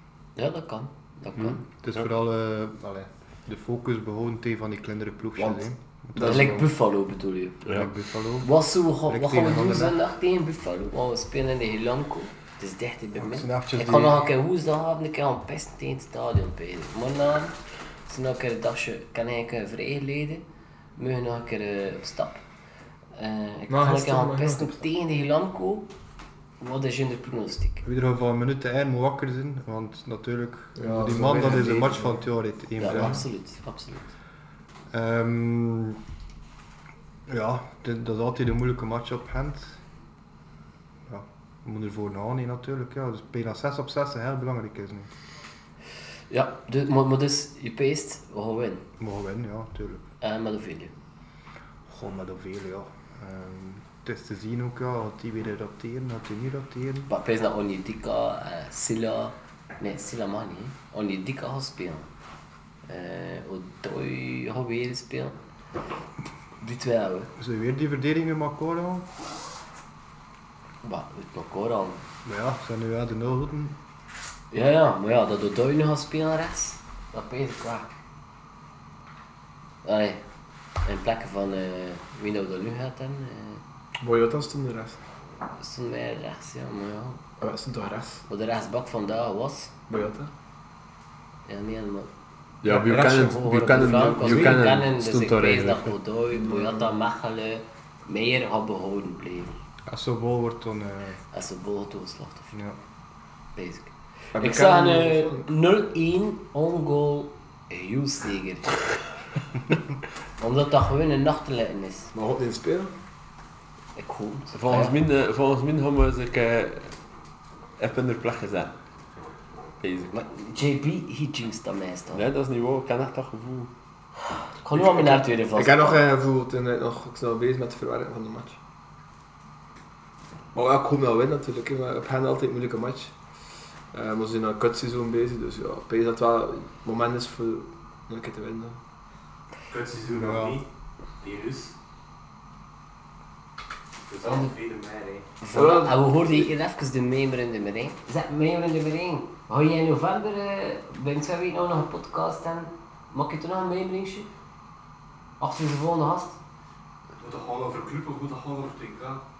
Ja, dat kan. Dat kan. Het is vooral eh, allee, de focus behouden tegen van die kleinere ploegjes. Want- hè. Dat lijkt Buffalo bedoel je. Like Buffalo. Wat, zullen we, gaan- Like wat gaan we tegen doen Anderlecht. zondag tegen Buffalo? Want we spelen in de Helanco. Het is dichter bij mij. zijn eventjes Ik die- ga nog een keer woensdagavond een keer aan pesten tegen het stadion spelen. Morgenavond is nog een keer een dagje, kan eigenlijk eh, vrijgeleden. Morgen nog een keer eh, op stap. Eh, ik Nou, ga nog een keer gisteren aan mag je nog pesten tegen de Helanco. Wat is je pronostiek? In ieder geval een minuut te eind moet wakker zijn, want natuurlijk, Ja, voor die zo man, dat weer is de een match beetje, van het jaar, dit één Ja, vraag. absoluut. absoluut. Ehm, ja, dit- dat is altijd een moeilijke match op hand. Ja, we moeten ervoor naar nee, natuurlijk. Ja. Dus bijna 6 op 6 heel belangrijk is nu. Ja, dus, maar, maar dus, je peest, we gaan winnen. Eh, We Mogen winnen, ja, natuurlijk. En met hoeveel? Gewoon met de vele, ja. Ehm, Het is te zien ook, ja, had die weer rapteren, had die niet rapteren. Maar pijs dat Onyedika, eh, Silla... Nee, Silla mag niet. hè. Onyedika gaat spelen. Eh Odoi gaat weer spelen. Die twee hebben we. Ze weer die verdediging met Macora. Maar uit elkaar al. Maar ja, ze zijn nu wel de nulhoeden. Ja, ja, maar ja, dat Odoi nu gaat spelen rechts, dat pijs ik wel. Allee, in plekken van eh, wie nou dat nu gaat dan, eh, Boyota stond er rechts. stonden wij rechts, ja, maar ja. Ah, dat stond toch rechts? Wat de rechtsbak vandaag was, Boyota? ja, nee, maar Ja, Buchanan, Buchanan, Buchanan, Buchanan dus ik stond daarin. vrees dat Godoy, Boyata, Mechelen meer had behouden blijven. Als ze bol wordt, dan... eh, Als ze volgen toegeslacht of ja. basic. Maar Ik Buchanan zag niet een gevonden. eh, 0-1 on-goal Hulsteger. Omdat dat gewoon een nachtletten is. Maar God niet spelen? Ik hoop het. Ah, Volgens Ja. mij, eh, volgens mij gaan we eens een keer even in de plek gezet. Bezig. Maar JB, he jinxed dat meestal. Nee, dat is niet waar. Ik ken echt dat gevoel. Ik ga nu aan mijn haar tweede vast. Ik heb nog eh, gevoel, toen ben ik nog snel bezig met het verwerken van de match. Maar ja, ik hoop dat we winnen natuurlijk, hè, maar op hen altijd een moeilijke match. Eh, maar ze zijn aan een kutseizoen bezig, dus ja, ik denk dat het wel het moment is voor om een keer te winnen. Kutseizoen nog Ja. niet. dus. Die Rus. Dat is altijd veel meer, hè. Voilà, en Ah, we hoorden hier even de meemerende Merijn. Zet meemerende Merijn. Ga jij in november, eh, ben ik twee weken nou nog een podcast en maak je toen nog een meebrengstje? Achter de volgende gast. Moet dat gewoon over club of moet dat gewoon over TK?